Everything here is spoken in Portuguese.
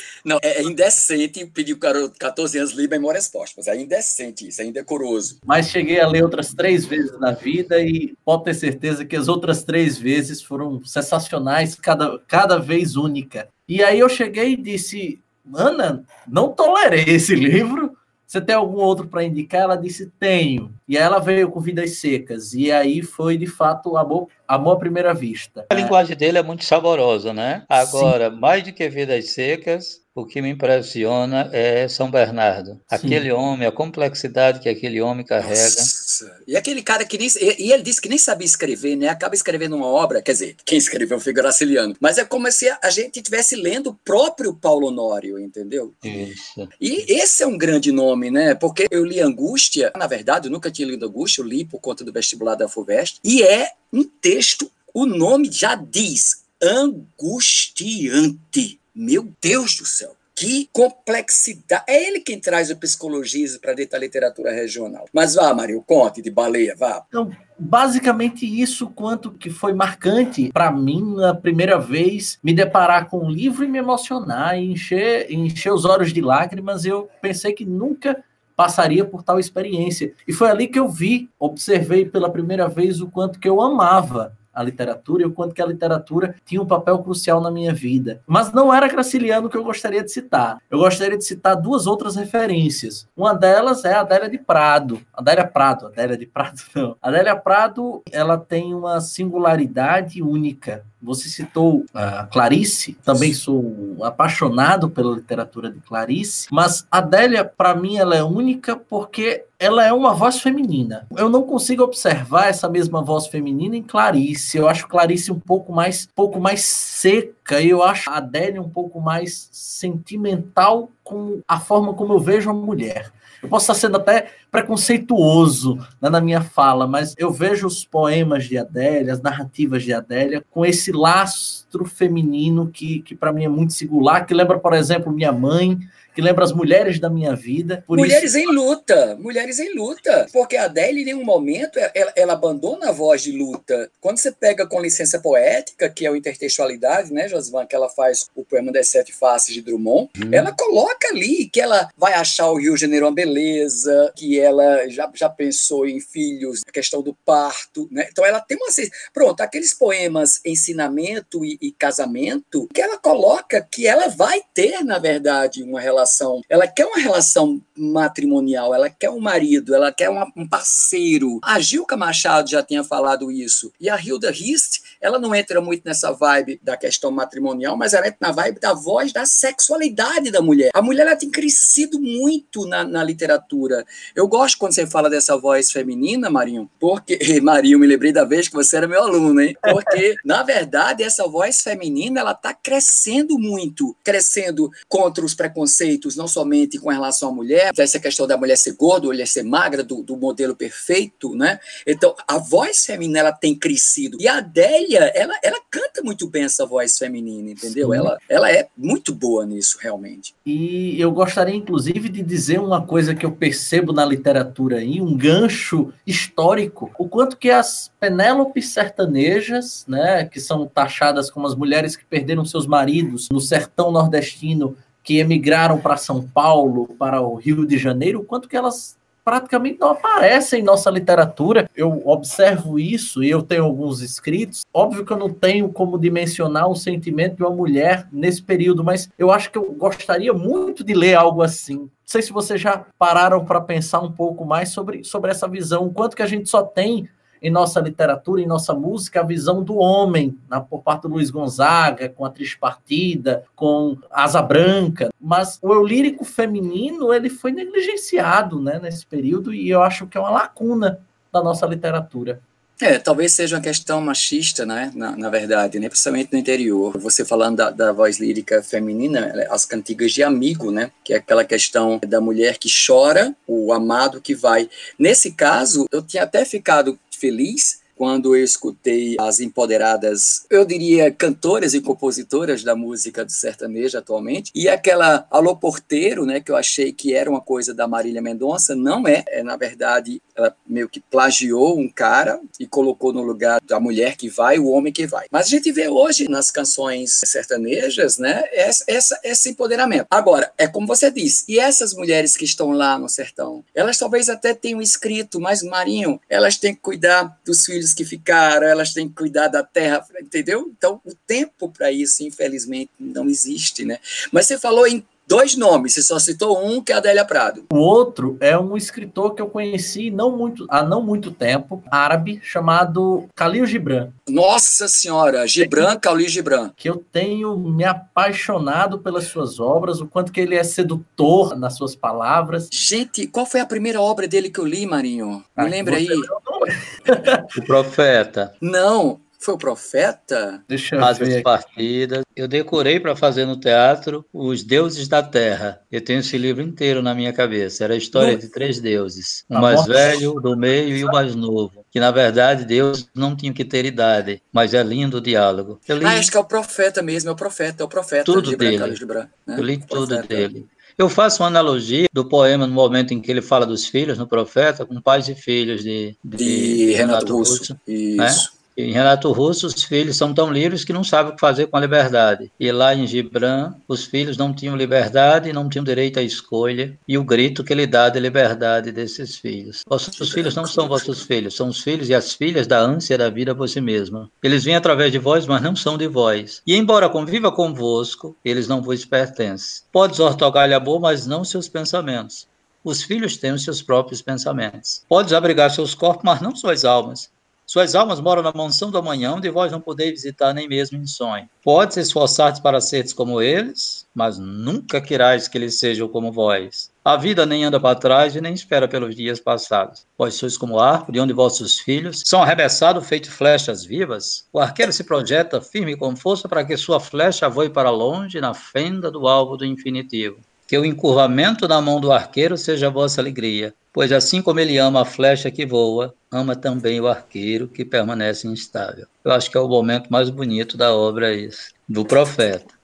Não, é indecente pedir o 14 anos ler Memórias Póstumas. É indecente isso, é indecoroso. Mas cheguei a ler outras três vezes vezes na vida e pode ter certeza que as outras três vezes foram sensacionais, cada, cada vez única. E aí eu cheguei e disse, Ana, não tolerei esse livro. Você tem algum outro para indicar? Ela disse, tenho. E aí ela veio com Vidas Secas. E aí foi, de fato, amor, amor à primeira vista. A linguagem dele é muito saborosa, né? Agora, Sim. mais do que Vidas Secas, o que me impressiona é São Bernardo. Sim. Aquele homem, a complexidade que aquele homem carrega. Nossa. E aquele cara que nem. E ele disse que nem sabia escrever, né? Acaba escrevendo uma obra, quer dizer, quem escreveu foi Graciliano. Mas é como se a gente estivesse lendo o próprio Paulo Honório, entendeu? Isso. E esse é um grande nome, né? Porque eu li Angústia, na verdade, eu nunca tinha lido Angústia, eu li por conta do vestibular da FUVEST, e é um texto, o nome já diz, angustiante meu Deus do céu! Que complexidade. É ele quem traz o psicologismo para dentro da literatura regional. Mas vá, Mario, conte de baleia, vá. Então, basicamente isso quanto que foi marcante para mim na primeira vez me deparar com um livro e me emocionar e encher, encher os olhos de lágrimas. Eu pensei que nunca passaria por tal experiência. E foi ali que eu vi, observei pela primeira vez o quanto que eu amava a literatura e o quanto que a literatura tinha um papel crucial na minha vida. Mas não era Graciliano que eu gostaria de citar. Eu gostaria de citar duas outras referências. Uma delas é a Adélia de Prado. Adélia Prado, Adélia de Prado não. Adélia Prado, ela tem uma singularidade única você citou a Clarice, também sou apaixonado pela literatura de Clarice, mas Adélia, para mim, ela é única porque ela é uma voz feminina. Eu não consigo observar essa mesma voz feminina em Clarice. Eu acho Clarice um pouco mais, pouco mais seca e eu acho a Adélia um pouco mais sentimental com a forma como eu vejo a mulher. Eu posso estar sendo até preconceituoso né, na minha fala, mas eu vejo os poemas de Adélia, as narrativas de Adélia, com esse lastro feminino que, que para mim é muito singular, que lembra, por exemplo, minha mãe, que lembra as mulheres da minha vida. mulheres isso... em luta, mulheres em luta. Porque a Adélia, em nenhum momento, ela, ela, abandona a voz de luta. Quando você pega com licença poética, que é o intertextualidade, né, Josvan, que ela faz o poema das Sete Faces de Drummond, hum. ela coloca ali que ela vai achar o Rio de Janeiro uma beleza, que ela já, já pensou em filhos, a questão do parto, né? Então ela tem uma. Pronto, aqueles poemas ensinamento e, e casamento, que ela coloca que ela vai ter, na verdade, uma relação relação, ela quer uma relação matrimonial, ela quer um marido, ela quer um parceiro. A Gilca Machado já tinha falado isso. E a Hilda Hist, ela não entra muito nessa vibe da questão matrimonial, mas ela entra na vibe da voz da sexualidade da mulher. A mulher ela tem crescido muito na, na literatura. Eu gosto quando você fala dessa voz feminina, Marinho, porque. Marinho, me lembrei da vez que você era meu aluno, hein? Porque, na verdade, essa voz feminina ela está crescendo muito crescendo contra os preconceitos, não somente com relação à mulher, essa questão da mulher ser gorda, mulher ser magra, do, do, modelo perfeito, né? Então, a voz feminina, ela tem crescido. E a Adélia, ela, ela canta muito bem essa voz feminina, entendeu? Ela, ela é muito boa nisso, realmente. E eu gostaria, inclusive, de dizer uma coisa que eu percebo na literatura aí, um gancho histórico, o quanto que as Penélopes sertanejas, né, que são taxadas como as mulheres que perderam seus maridos no sertão nordestino que emigraram para São Paulo, para o Rio de Janeiro, quanto que elas praticamente não aparecem em nossa literatura. Eu observo isso e eu tenho alguns escritos. Óbvio que eu não tenho como dimensionar o sentimento de uma mulher nesse período, mas eu acho que eu gostaria muito de ler algo assim. Não sei se vocês já pararam para pensar um pouco mais sobre, sobre essa visão, o quanto que a gente só tem em nossa literatura, em nossa música, a visão do homem, né, por parte do Luiz Gonzaga, com a Triste Partida, com Asa Branca, mas o eu lírico feminino ele foi negligenciado né, nesse período e eu acho que é uma lacuna da nossa literatura. É, talvez seja uma questão machista, né? Na, na verdade, né? principalmente no interior. Você falando da, da, voz lírica feminina, as cantigas de amigo, né? Que é aquela questão da mulher que chora, o amado que vai. Nesse caso, eu tinha até ficado feliz quando eu escutei as empoderadas, eu diria, cantoras e compositoras da música do sertanejo atualmente, e aquela Alô Porteiro, né, que eu achei que era uma coisa da Marília Mendonça, não é, é na verdade, ela meio que plagiou um cara e colocou no lugar da mulher que vai, o homem que vai. Mas a gente vê hoje nas canções sertanejas, né, essa, essa, esse empoderamento. Agora, é como você disse, e essas mulheres que estão lá no sertão, elas talvez até tenham escrito, mas Marinho, elas têm que cuidar dos filhos que ficaram, elas têm que cuidar da terra, entendeu? Então, o tempo para isso, infelizmente, não existe, né? Mas você falou em dois nomes, você só citou um, que é a Adélia Prado. O outro é um escritor que eu conheci não muito, há não muito tempo, árabe, chamado Khalil Gibran. Nossa Senhora, Gibran, Khalil Gibran. Que eu tenho me apaixonado pelas suas obras, o quanto que ele é sedutor nas suas palavras. Gente, qual foi a primeira obra dele que eu li, Marinho? Me ah, lembra aí. O Profeta. Não, foi o Profeta? Deixa eu As ver. partidas. Eu decorei para fazer no teatro Os Deuses da Terra. Eu tenho esse livro inteiro na minha cabeça. Era a história de três deuses: o mais velho, o do meio e o mais novo. Que na verdade Deus não tinha que ter idade, mas é lindo o diálogo. Eu li... Ah, acho que é o Profeta mesmo, é o Profeta, é o Profeta. Tudo de dele. De Bran, né? Eu li tudo dele. Eu faço uma analogia do poema no momento em que ele fala dos filhos, no profeta, com pais e filhos de, de, de Renato, Renato Russo. Russo né? Isso. Né? Em Renato Russo, os filhos são tão livres que não sabem o que fazer com a liberdade. E lá em Gibran, os filhos não tinham liberdade não tinham direito à escolha. E o grito que ele dá de liberdade desses filhos. Vossos filhos não são vossos filhos, são os filhos e as filhas da ânsia da vida por si mesma. Eles vêm através de vós, mas não são de vós. E embora conviva convosco, eles não vos pertencem. Podes ortogar-lhe a boa, mas não seus pensamentos. Os filhos têm os seus próprios pensamentos. Podes abrigar seus corpos, mas não suas almas. Suas almas moram na mansão do amanhã, onde vós não podeis visitar nem mesmo em sonho. Podes esforçar-te para seres como eles, mas nunca querais que eles sejam como vós. A vida nem anda para trás e nem espera pelos dias passados. Vós sois como arco, de onde vossos filhos são arremessados feito flechas vivas. O arqueiro se projeta firme com força para que sua flecha voe para longe na fenda do alvo do infinitivo. Que o encurvamento da mão do arqueiro seja a vossa alegria, pois assim como ele ama a flecha que voa, ama também o arqueiro que permanece instável. Eu acho que é o momento mais bonito da obra esse, do profeta.